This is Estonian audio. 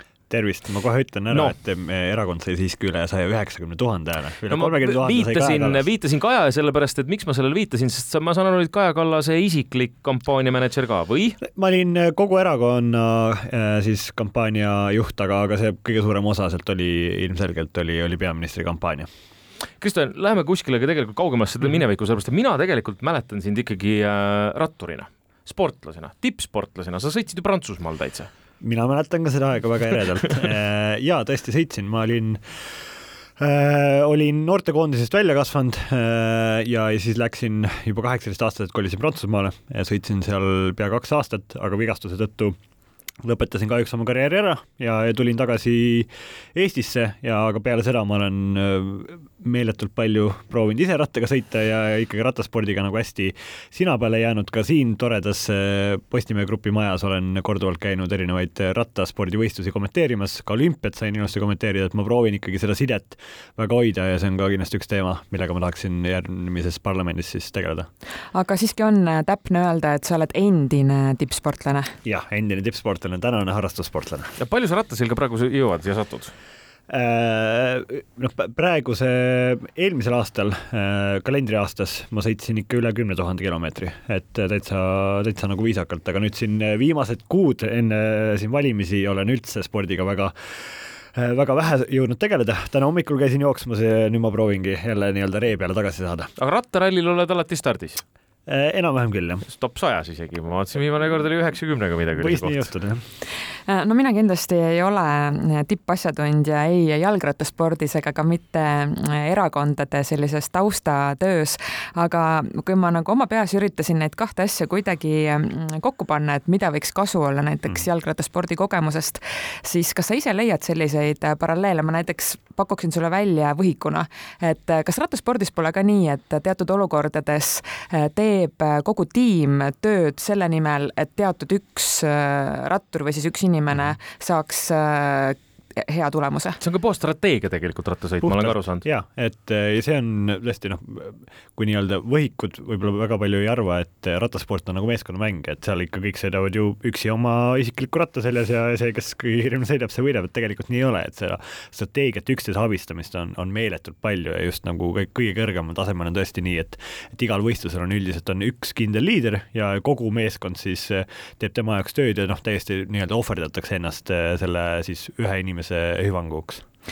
tervist, ma kohe ütlen ära no., et erakond sai siiski üle saja üheksakümne tuhande hääle. no ma viitasin, viitasin Kaja sellepärast, et miks ma sellele viitasin, sest ma saan aru, et Kaja Kallase isiklik kampaaniamänedžer ka või? ma olin kogu erakonna äh, siis kampaaniajuht, aga, aga see kõige suurem osa sealt oli ilmselgelt oli, oli peaministri kampaania Kristjan, läheme kuskile ka tegelikult kaugemasse mm -hmm. minevikku, sellepärast et mina tegelikult mäletan sind ikkagi äh, ratturina, sportlasena, tippsportlasena, sa sõitsid ju Prantsusmaal täitsa mina mäletan ka seda aega väga eredalt. Äh, ja tõesti sõitsin, ma olin äh, olin noortekoondisest välja kasvanud äh, ja, ja siis läksin juba kaheksateist aastaselt kolisin Prantsusmaale sõitsin seal pea kaks aastat, aga vigastuse tõttu lõpetasin kahjuks oma karjääri ära ja, ja tulin tagasi Eestisse ja aga peale seda ma olen äh, meeletult palju proovinud ise rattaga sõita ja ikkagi rattaspordiga nagu hästi sina peale jäänud. ka siin toredas äh, Postimehe Grupi majas olen korduvalt käinud erinevaid rattaspordivõistlusi kommenteerimas, ka olümpiat sain ilusti kommenteerida, et ma proovin ikkagi seda sidet väga hoida ja see on ka kindlasti üks teema, millega ma tahaksin järgmises parlamendis siis tegeleda. aga siiski on täpne öelda, et sa oled endine tippsportlane? jah, endine tippsportlane sportlane, tänane harrastussportlane. ja palju sa rattaselga praegu jõuad ja satud? Äh, noh, praeguse, eelmisel aastal, äh, kalendriaastas ma sõitsin ikka üle kümne tuhande kilomeetri, et täitsa, täitsa nagu viisakalt, aga nüüd siin viimased kuud enne siin valimisi olen üldse spordiga väga äh, väga vähe jõudnud tegeleda, täna hommikul käisin jooksmas ja nüüd ma proovingi jälle nii-öelda ree peale tagasi saada. aga rattarallil oled alati stardis? Äh, enam-vähem küll, jah. top sajas isegi, ma vaatasin, viimane kord oli üheksakümnega midagi. võis nii juhtuda, jah. Äh, no mina kindlasti ei ole äh, tippasjatundja ei jalgrattaspordis ega ka mitte erakondade sellises taustatöös, aga kui ma nagu oma peas üritasin neid kahte asja kuidagi kokku panna, et mida võiks kasu olla näiteks mm. jalgrattaspordi kogemusest, siis kas sa ise leiad selliseid paralleele, ma näiteks pakuksin sulle välja võhikuna, et kas rattaspordis pole ka nii, et teatud olukordades tee teeb äh, kogu tiim tööd selle nimel, et teatud üks äh, rattur või siis üks inimene mhm. saaks äh, hea tulemuse. see on ka puhas strateegia tegelikult rattasõit, ma olen ka aru saanud. ja et ja see on tõesti noh, kui nii-öelda võhikud võib-olla väga palju ei arva, et rattasport on nagu meeskonnamäng, et seal ikka kõik sõidavad ju üksi oma isikliku ratta seljas ja see, kes kõige kiiremini sõidab, see võidab, et tegelikult nii ei ole, et seda strateegiat, üksteise abistamist on, on meeletult palju ja just nagu kõige kõrgemal tasemel on tõesti nii, et et igal võistlusel on üldiselt on üks kindel liider ja kogu meeskond siis teeb tema jaoks tööd ja noh, täiesti nii-öelda ohverdatakse ennast selle siis ühe inimese inimese hüvanguks